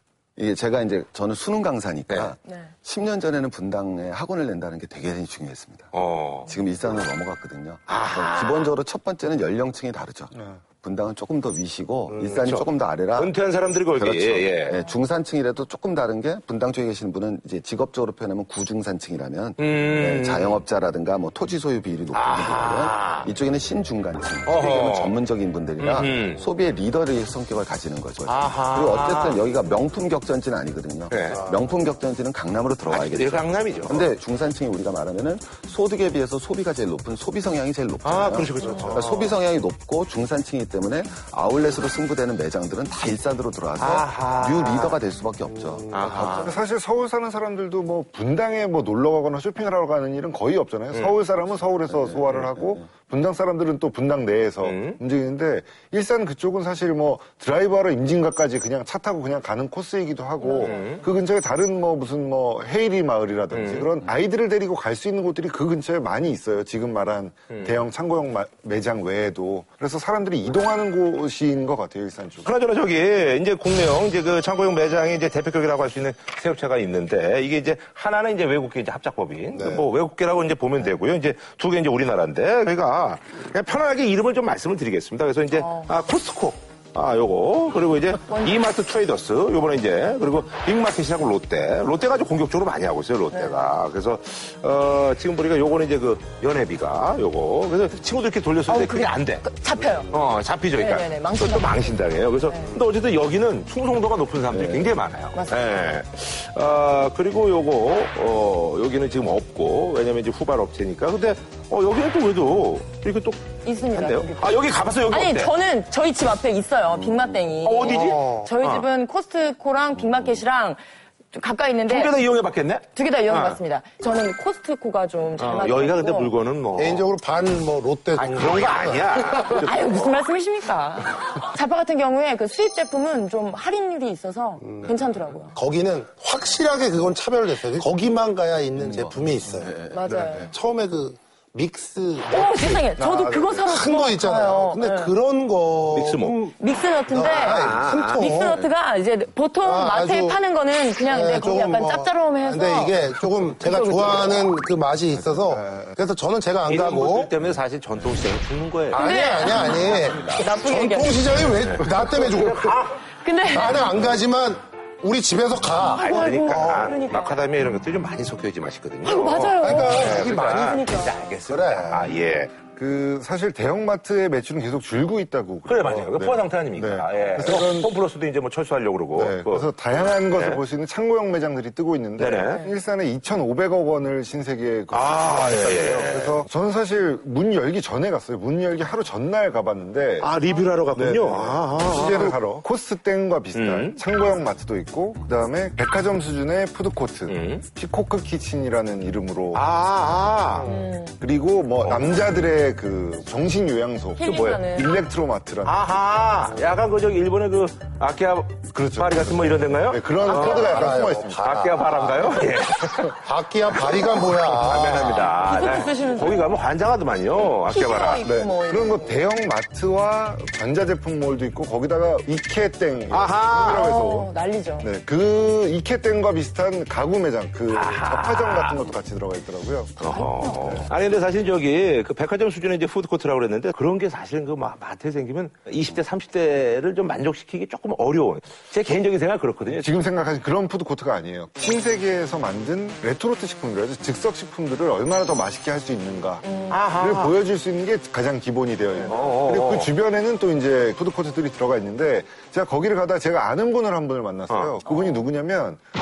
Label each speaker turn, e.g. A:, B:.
A: 이게 제가 이제 저는 수능 강사니까
B: 네.
A: 10년 전에는 분당에 학원을 낸다는 게 되게 중요했습니다.
C: 어.
A: 지금 일산으로 넘어갔거든요.
C: 아하.
A: 기본적으로 첫 번째는 연령층이 다르죠. 분당은 조금 더 위시고 일산이
C: 그렇죠.
A: 조금 더 아래라.
C: 은퇴한 사람들이 거기
A: 그렇죠.
C: 예.
A: 네, 중산층이라도 조금 다른 게 분당 쪽에 계시는 분은 이제 직업적으로 표현하면 구중산층이라면 네, 자영업자라든가 뭐 토지 소유 비율이 높은
C: 음.
A: 분들은 이쪽에는 신중간층, 보면 전문적인 분들이라
C: 음흠.
A: 소비의 리더의 성격을 가지는 거죠.
C: 아하.
A: 그리고 어쨌든 여기가 명품 격전지는 아니거든요.
C: 네.
A: 명품 격전지는 강남으로
C: 아,
A: 들어와야겠죠.
C: 이게 강남이죠.
A: 근데 중산층이 우리가 말하면은 소득에 비해서 소비가 제일 높은 소비 성향이 제일 높잖아요.
C: 아, 그렇죠, 그렇죠.
A: 그러니까 소비 성향이 높고 중산층이기 때문에 아울렛으로 승부되는 매장들은 다 일산으로 들어와서
C: 아하.
A: 뉴 리더가 될 수밖에 없죠.
C: 아하.
D: 사실 서울 사는 사람들도 뭐 분당에 뭐 놀러 가거나 쇼핑을 하러 가는 일은 거의 없잖아요.
C: 네.
D: 서울 사람은 서울에서 소화를 하고 분당 사람들은 또 분당 내에서
C: 음.
D: 움직이는데 일산 그쪽은 사실 뭐 드라이브하러 임진각까지 그냥 차 타고 그냥 가는 코스이기도 하고
C: 음.
D: 그 근처에 다른 뭐 무슨 뭐 헤이리 마을이라든지 그런 아이들을 데리고 갈 수 있는 곳들이 그 근처에 많이 있어요. 지금 말한
C: 음.
D: 대형 창고형 마- 매장 외에도 그래서 사람들이 이동하는 곳인 것 같아요 일산 쪽.
C: 그나저나 저기 이제 국내용 이제 그 창고용 매장이 이제 대표격이라고 할 수 있는 세 업체가 있는데 이게 이제 하나는 이제 외국계 이제 합작법인
E: 네.
C: 뭐 외국계라고 이제 보면 되고요. 이제 두 개 이제 우리나라인데 그냥 편안하게 이름을 좀 말씀을 드리겠습니다. 그래서 이제 아, 코스트코 아, 요거. 그리고 이제 이마트 트레이더스. 요번에 이제 그리고 빅마켓이라고 롯데. 롯데가 아주 공격적으로 많이 하고 있어요, 롯데가. 그래서 어, 지금 보니까 요거는 이제 그 연회비가 요거. 그래서 친구들 이렇게 돌렸을 때 그게 안 돼.
B: 그- 잡혀요.
C: 어, 잡히죠. 그러니까.
B: 네네네,
C: 또,
B: 망신당해요.
C: 또 망신당해요. 그래서, 근데 어쨌든 여기는 충성도가 높은 사람들이 굉장히 많아요.
B: 맞습니다.
C: 예. 아, 그리고 요거, 어, 여기는 지금 없고, 왜냐면 이제 후발 업체니까. 근데, 어, 여기는 또 그래도, 이렇게 또,
B: 있습니다.
C: 한대요?
B: 여기.
C: 아, 여기 가봤어요? 여기
B: 아니
C: 어때?
B: 저는 저희 집 앞에 있어요 빅마땡이.
C: 어, 어디지?
B: 저희
C: 어.
B: 집은 코스트코랑 빅마켓이랑 좀 가까이 있는데
C: 두 개 다 이용해 봤겠네?
B: 두 개 다 이용해
C: 어.
B: 봤습니다. 저는 코스트코가 좀잘
C: 어,
B: 맞고
C: 여기가 근데 물건은 뭐.
E: 개인적으로 반 뭐 롯데
C: 아니, 그런 거 아니야.
B: 아유 무슨 말씀이십니까? 자파 같은 경우에 그 수입 제품은 좀 할인율이 있어서
C: 음.
B: 괜찮더라고요.
E: 거기는 확실하게 그건 차별됐어요. 거기만 가야 있는 제품이 있어요.
B: 맞아요.
E: 처음에 그 믹스
B: 오 세상에 저도 그거 사러
E: 큰거 있잖아요. 근데
B: 네.
E: 그런 거
C: 믹스 뭐.
B: 믹스 너트인데
E: 아, 큰 통.
B: 믹스 너트가 이제 보통
E: 아,
B: 마트에
E: 아주-
B: 파는 거는 그냥
E: 네,
B: 이제 거기
E: 조금
B: 약간
E: 뭐-
B: 짭짤해서
E: 근데 이게 조금 제가
B: 그쵸, 그쵸.
E: 좋아하는 그 맛이 있어서 그래서 저는 제가 안
C: 이런
E: 가고
C: 것들 때문에 사실 전통시장이 죽는 거예요.
E: 아니 아니 아니
B: 나쁘게 얘기하면
E: 전통 시장이 왜 나 때문에 죽어
B: 근데
E: 나는 안 가지만 우리 집에서 가
C: 아니, 그러니까,
B: 그러니까.
C: 마카다미아 이런 것들이 좀 많이 섞여 있지 맛있거든요.
B: 아이고, 맞아요.
E: 그러니까 여기 많이
B: 그러니까.
C: 알겠습니다.
E: 그래.
C: 아, 예.
D: 그 사실 대형마트의 매출은 계속 줄고 있다고.
C: 그래. 맞아요. 그
D: 네.
C: 포화 상태 아닙니까?
D: 네.
C: 예.
D: 그래서 그런-
C: 홈플러스도 이제 뭐 철수하려고 그러고.
D: 네,
C: 그-
D: 그래서 다양한 것을
C: 네.
D: 볼수 있는 창고형 매장들이 뜨고 있는데
C: 네네.
D: 일산에 2,500억 원을 신세계에
C: 아, 예, 예.
D: 그래서 저는 사실 문 열기 전에 갔어요. 문 열기 하루 전날 가봤는데
C: 아, 리뷰를 하러 갔군요. 아, 아,
D: 취재를 하러 코스땡과 비슷한
C: 음.
D: 창고형 마트도 있고 그다음에 백화점 수준의 푸드코트
C: 음.
D: 피코크 키친이라는 이름으로
C: 아, 아.
D: 그리고 뭐 남자들의 그 정신 요양소 그 뭐예요? 일렉트로마트라는
C: 아하. 약간 그 저기 일본의 그 아키아
D: 그렇죠.
C: 파리 같은 뭐 이런 데인가요?
D: 네, 그런 코드가 약간
E: 알아요.
D: 숨어 있습니다.
C: 아키아 바란가요? 예.
E: 바퀴야 바리가 뭐야
C: 미안합니다.
B: 기분
C: 네.
B: 쓰시는
C: 거기 가면 환장하더만요. 아키아
B: 피규어
C: 바라.
D: 네.
B: 뭐 이런
D: 그런 거 대형 마트와 전자제품몰도 있고 거기다가 이케땡
C: 아하.
D: 해서
B: 어, 난리죠.
D: 네, 그 이케땡과 비슷한 가구 매장, 그 잡화점 같은 것도 같이 들어가 있더라고요.
C: 어허. 아니 근데 사실 저기 그 백화점 수준의 이제 푸드코트라고 그랬는데 그런 게 사실은 그 마- 마트에 생기면 20대 30대를 좀 만족시키기 조금 어려운 제 개인적인 생각 그렇거든요.
D: 지금 생각하신 그런 푸드코트가 아니에요. 신세계에서 만든 레토르트 식품이라서 즉석 식품들을 얼마나 더 맛있게 할 수 있는가를 보여줄 수 있는 게 가장 기본이 되어 있는.
C: 어어.
D: 그리고 그 주변에는 또 이제 푸드코트들이 들어가 있는데 제가 거기를 가다 제가 아는 분을 한 분을 만났어요. 그분이 누구냐면